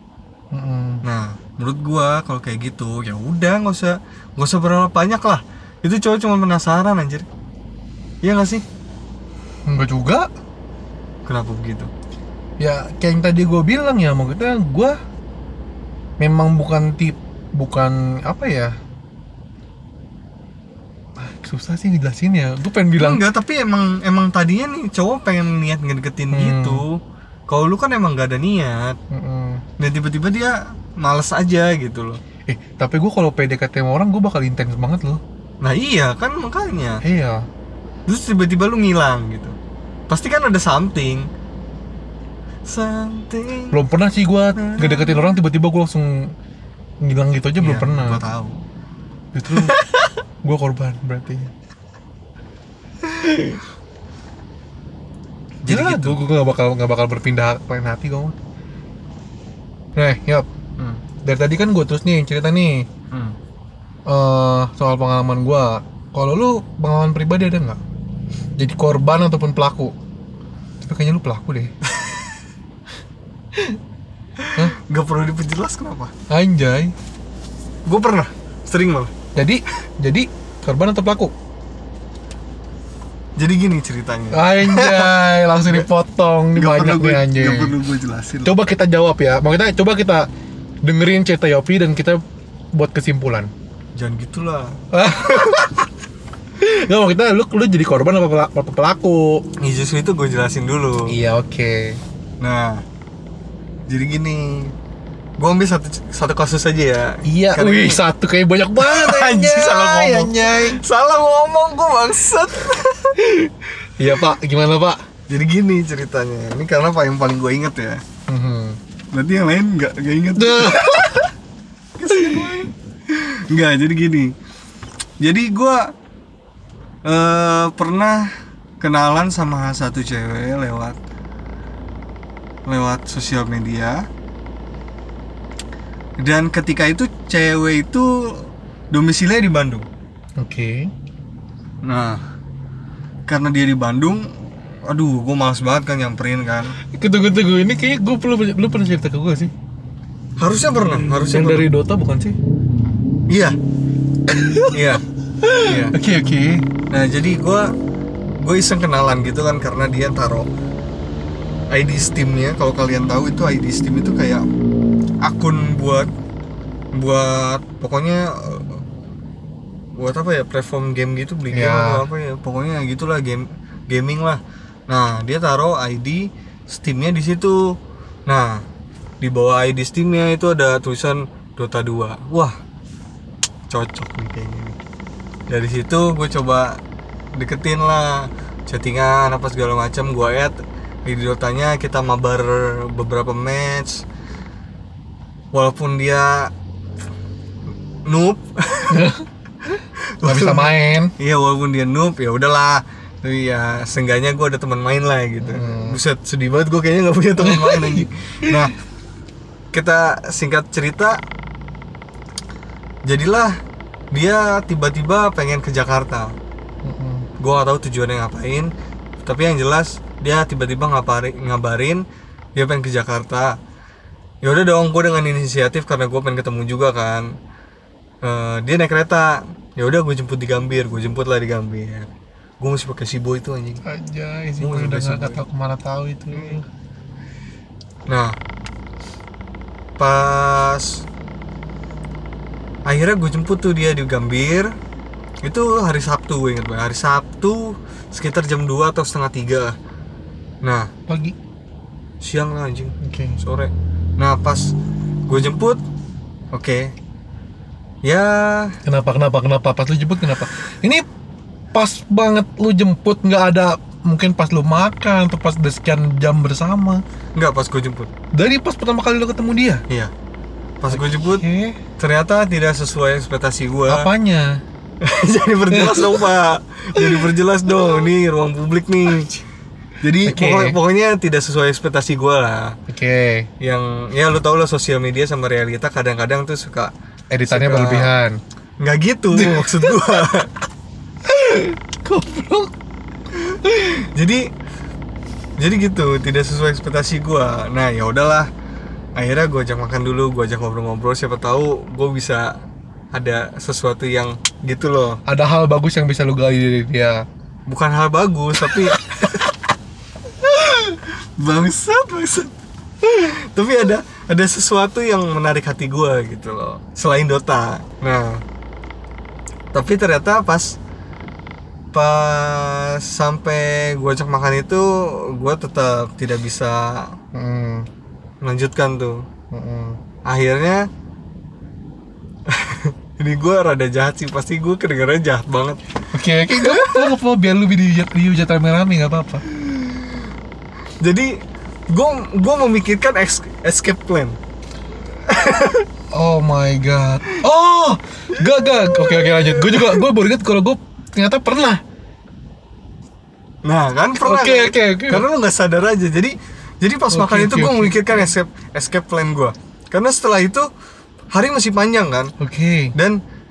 Mm-mm. nah menurut gua kalau kayak gitu ya udah nggak usah nggak usah berharap banyak lah. Itu cowok cuma penasaran anjir. Iya gak sih enggak juga. Kenapa begitu? Ya kayak yang tadi gue bilang ya maksudnya gue memang bukan tip bukan apa ya? Ah, susah sih ngejelasin ya. Gue pengen bilang enggak tapi emang emang tadinya nih cowok pengen niat ngedeketin Hmm. gitu. Kalau lu kan emang gak ada niat. Mm-mm. dan tiba-tiba dia males aja gitu loh. Eh tapi gue kalau PDKT sama orang gue bakal intens banget loh. Nah iya kan makanya. Iya terus tiba-tiba lu ngilang gitu pasti kan ada something something belum pernah sih gue ngedeketin orang tiba-tiba gue langsung ngilang gitu aja belum Iya, pernah gua tahu justru gue korban berarti Jadi ya, gitu. gue gak bakal nggak bakal berpindah lain hati mah. Nah, yap. hmm. Dari tadi kan gue terus nih cerita nih Hmm. eh soal pengalaman gua. Kalau lu pengalaman pribadi ada nggak? Jadi korban ataupun pelaku? Tapi kayaknya lu pelaku deh. Gak perlu diperjelas kenapa Anjay. gue pernah sering malah Jadi jadi korban atau pelaku? jadi gini ceritanya Anjay, langsung dipotong Gak banyak nih anjay. gak perlu gue jelasin Coba kita jawab ya. Mau kita coba kita dengerin cerita Yopi dan kita buat kesimpulan. jangan gitulah Gak mau kita lu lu jadi korban apa apa pelaku? ya, justru itu gue jelasin dulu Iya, oke. nah jadi gini gue ambil satu satu kasus aja ya Iya, Karena wih ini- satu kayak banyak banget Anjing, salah ngomong. anjay. salah ngomong gue bangsat Iya pak, gimana pak? jadi gini ceritanya ini karena pak yang paling gue inget ya Mhm. berarti yang lain nggak nggak inget Duh. nggak jadi gini jadi gue eh pernah kenalan sama satu cewek lewat lewat sosial media dan ketika itu cewek itu domisilinya di Bandung Oke. nah karena dia di Bandung aduh gue males banget kan nyamperin kan Tunggu tunggu ini kayaknya gue perlu lu pernah cerita ke gue sih. harusnya pernah harusnya Yang pernah. dari Dota bukan sih? iya iya iya Oke oke. Nah jadi gue gue iseng kenalan gitu kan karena dia taruh ID Steamnya kalau kalian tahu itu ID Steam itu kayak akun buat buat pokoknya eh, buat apa ya platform game gitu beli game atau apa ya pokoknya gitulah game gaming lah. Nah dia taruh ID Steamnya di situ. Nah di bawah ID Steamnya itu ada tulisan Dota 2 Wah cocok nih kayaknya dari situ gue coba deketin lah chattingan apa segala macam gue add di Dotanya kita mabar beberapa match. Walaupun dia noob. Nggak bisa main. Iya walaupun dia noob ya udahlah. Tapi ya seenggaknya gue ada teman main lah gitu. Hmm. buset sedih banget gue kayaknya nggak punya teman main lagi. Nah kita singkat cerita. Jadilah dia tiba-tiba pengen ke Jakarta. Mm-mm. gue gak tahu tujuannya ngapain tapi yang jelas dia tiba-tiba ngabarin ngabarin dia pengen ke Jakarta. Ya udah dong gue dengan inisiatif karena gue pengen ketemu juga kan Eh, dia naik kereta. Ya udah gue jemput di Gambir gue jemput lah di Gambir. Gue masih pakai Sibo itu anjing. Aja Oh, gue udah nggak tahu ke mana tahu itu. Nah, pas akhirnya gue jemput tuh dia di Gambir. Itu hari Sabtu gue inget banget. Hari Sabtu sekitar jam 2 atau setengah tiga. Nah, pagi siang lah anjing, oke sore. Nah, pas gue jemput, oke. Ya, kenapa kenapa kenapa pas lu jemput kenapa ini pas banget lu jemput nggak ada mungkin pas lu makan atau pas udah sekian jam bersama nggak pas gue jemput. dari pas pertama kali lu ketemu dia Iya. Pas gue jemput, oke. ternyata tidak sesuai ekspektasi gue. apanya? Jadi perjelas dong pak. Jadi perjelas dong Ini ruang publik nih. Jadi Oke. pokoknya, pokoknya tidak sesuai ekspektasi gue lah. Oke. Yang ya lu tau lah sosial media sama realita kadang-kadang tuh suka editannya Suka- berlebihan. Nggak gitu maksud gue goblok. Jadi jadi gitu tidak sesuai ekspektasi gue Nah ya udahlah Akhirnya gue ajak makan dulu Gue ajak ngobrol-ngobrol Siapa tahu gue bisa ada sesuatu yang gitu loh. Ada hal bagus yang bisa lu gali dari dia bukan hal bagus tapi bangsat bangsat. Tapi ada ada sesuatu yang menarik hati gue gitu loh selain Dota. Nah tapi ternyata pas pas sampai gue ajak makan itu gue tetap tidak bisa Hmm, melanjutkan tuh hmm. akhirnya ini gue rada jahat sih pasti gue kedengarannya jahat banget oke oke gak gak apa-apa biar lu dihujat dihujat rame-rame gak apa-apa jadi gue gue memikirkan ex- escape plan Oh my god. Oh, gak gak. Oke oke lanjut. Gue juga gue baru ingat kalau gue ternyata pernah. Nah kan pernah Oke, kan? oke, oke. Karena lu nggak sadar aja Jadi jadi pas Oke, makan itu oke, gue oke. memikirkan escape, escape plan gue Karena setelah itu hari masih panjang kan Oke. Dan